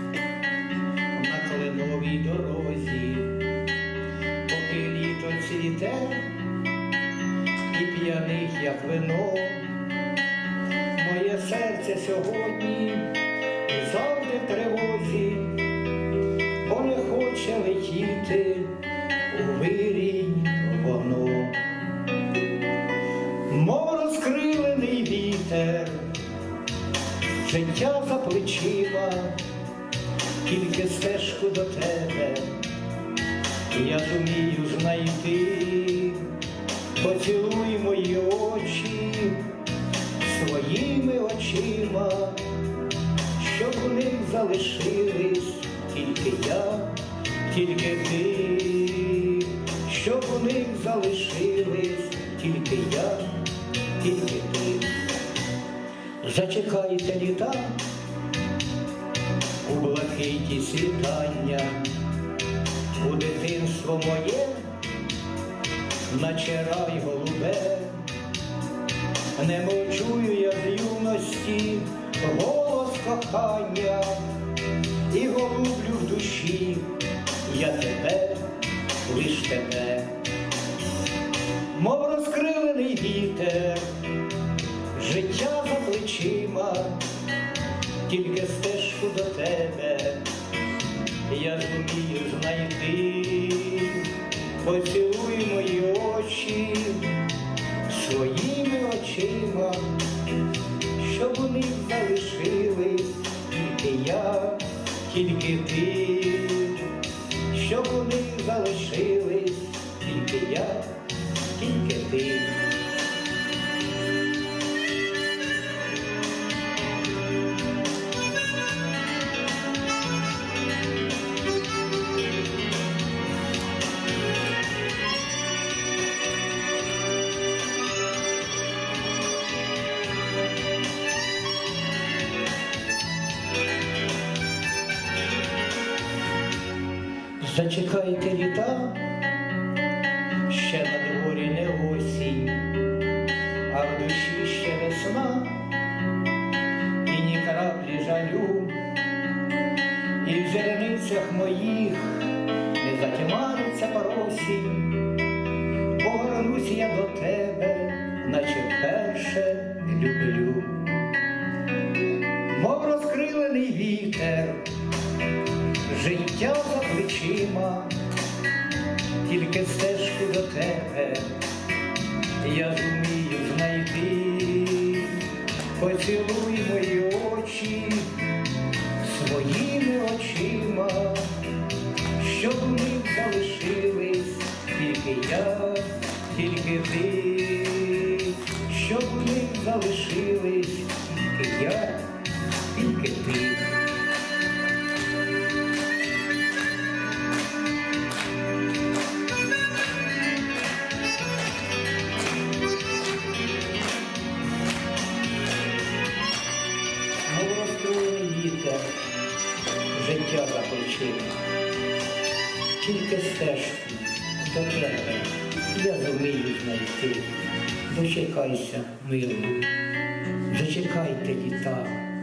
на кленовій дорозі, поки літо цвіте і п'яних, як вино, моє серце сьогодні завжди в тривозі, бо не хоче летіти у вирінь воно, мов розкрилений вітер життя за плечима, тільки стежку до тебе. Я зумію знайти, поцілуй мої очі своїми очима, щоб у них залишились тільки я, тільки ти, щоб у них залишились тільки я, тільки ти. Зачекайте літа у блакиті світання, у дитинство моє, наче рай голубе, немов чую я з юності голос кохання. І голублю в душі я тебе, лиш тебе, мов розкрилений вітер життя за плечима, тільки стежку до тебе. Я зумію знайти, поцілуй мої очі своїми очима, щоб них залишились тільки я, тільки ти, щоб них залишились тільки я, тільки ти. Зачекайте літа, ще на дворі не осінь, а в душі ще весна, і ні краплі жалю, і в зеленицях моїх не затьмариться поросінь, повернусь я до тебе, наче вперше люблю, мов розкрилений вітер життя за плечима, тільки стежку до тебе. Я зумію знайти, поцілуй мої очі своїми очима, щоб них залишились тільки я, тільки ти, щоб них залишились тільки я, тільки ти. Життя за плечима. Тільки стежку до тебе я зумію знайти. Дочекайся, милу, зачекайте літа,